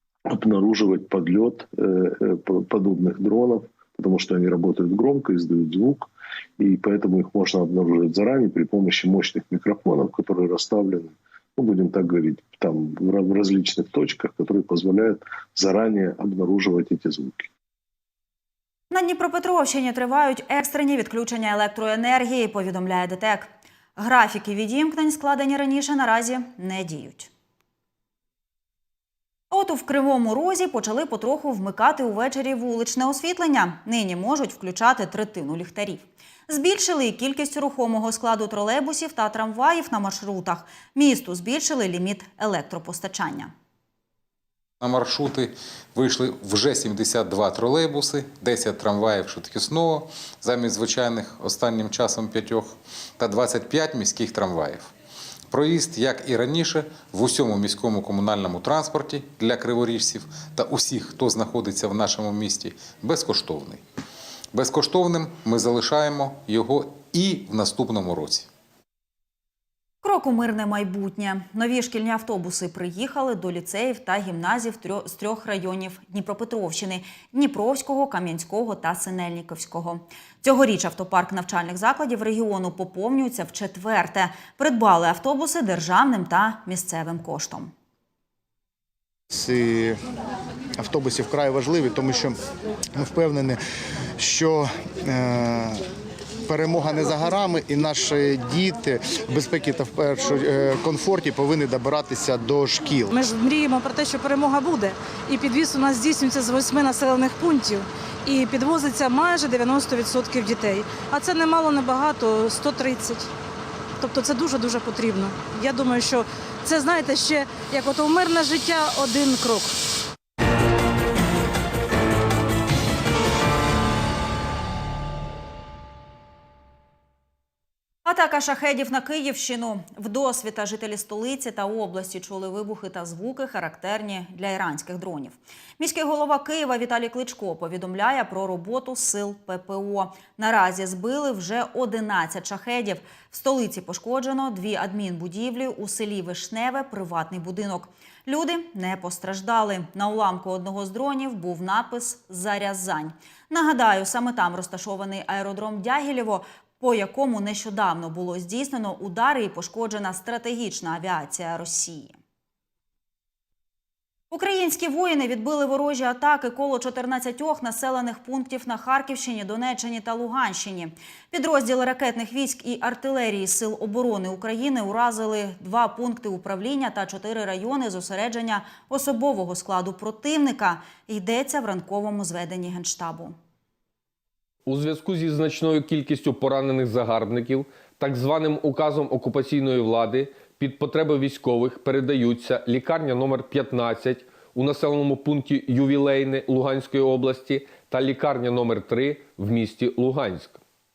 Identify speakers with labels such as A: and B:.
A: обнаруживать подлет э, э, по- подобных дронов потому что они работают громко, издают звук, и поэтому их можно обнаружить заранее при помощи мощных микрофонов, которые расставлены, ну, будем так говорить, там в различных точках, которые позволяют заранее обнаруживать эти звуки.
B: На Дніпропетровщині тривають екстрені відключення електроенергії. Повідомляє ДТЕК. Графіки відімкнень, складені раніше, наразі не діють. От у Кривому Розі почали потроху вмикати увечері вуличне освітлення. Нині можуть включати третину ліхтарів. Збільшили і кількість рухомого складу тролейбусів та трамваїв на маршрутах. Місту збільшили ліміт електропостачання.
C: На маршрути вийшли вже 72 тролейбуси, 10 трамваїв швидкісного замість звичайних останнім часом п'ятьох та 25 міських трамваїв. Проїзд, як і раніше, в усьому міському комунальному транспорті для криворіжців та усіх, хто знаходиться в нашому місті, безкоштовний. Безкоштовним ми залишаємо його і в наступному році.
B: Крок у мирне майбутнє. Нові шкільні автобуси приїхали до ліцеїв та гімназів з трьох районів Дніпропетровщини – Дніпровського, Кам'янського та Синельниковського. Цьогоріч автопарк навчальних закладів регіону поповнюється в четверте. Придбали автобуси державним та місцевим коштом.
D: Ці автобуси вкрай важливі, тому що ми впевнені, що е, перемога не за горами, і наші діти в безпеці та в першу е, комфорті повинні добиратися до шкіл.
E: Ми ж мріємо про те, що перемога буде. І підвіз у нас здійснюється з восьми населених пунктів. І підвозиться майже 90% дітей. А це немало небагато 130. Тобто це дуже дуже потрібно. Я думаю, що це знаєте ще як ото в мирне життя один крок.
B: Атака шахедів на Київщину. Вдосвіта жителі столиці та області чули вибухи та звуки, характерні для іранських дронів. Міський голова Києва Віталій Кличко повідомляє про роботу сил ППО. Наразі збили вже 11 шахедів. В столиці пошкоджено дві адмінбудівлі у селі Вишневе, приватний будинок. Люди не постраждали. На уламку одного з дронів був напис Зарязань. Нагадаю, саме там розташований аеродром Дягілєво, по якому нещодавно було здійснено удари і пошкоджена стратегічна авіація Росії. Українські воїни відбили ворожі атаки коло 14 населених пунктів на Харківщині, Донеччині та Луганщині. Підрозділи ракетних військ і артилерії Сил оборони України уразили два пункти управління та чотири райони зосередження особового складу противника. Йдеться в ранковому зведенні генштабу.
F: У зв'язку зі значною кількістю поранених загарбників, так званим указом окупаційної влади, під потреби військових передаються лікарня номер 15 у населеному пункті Ювілейне Луганської області та лікарня номер 3 в місті Луганськ.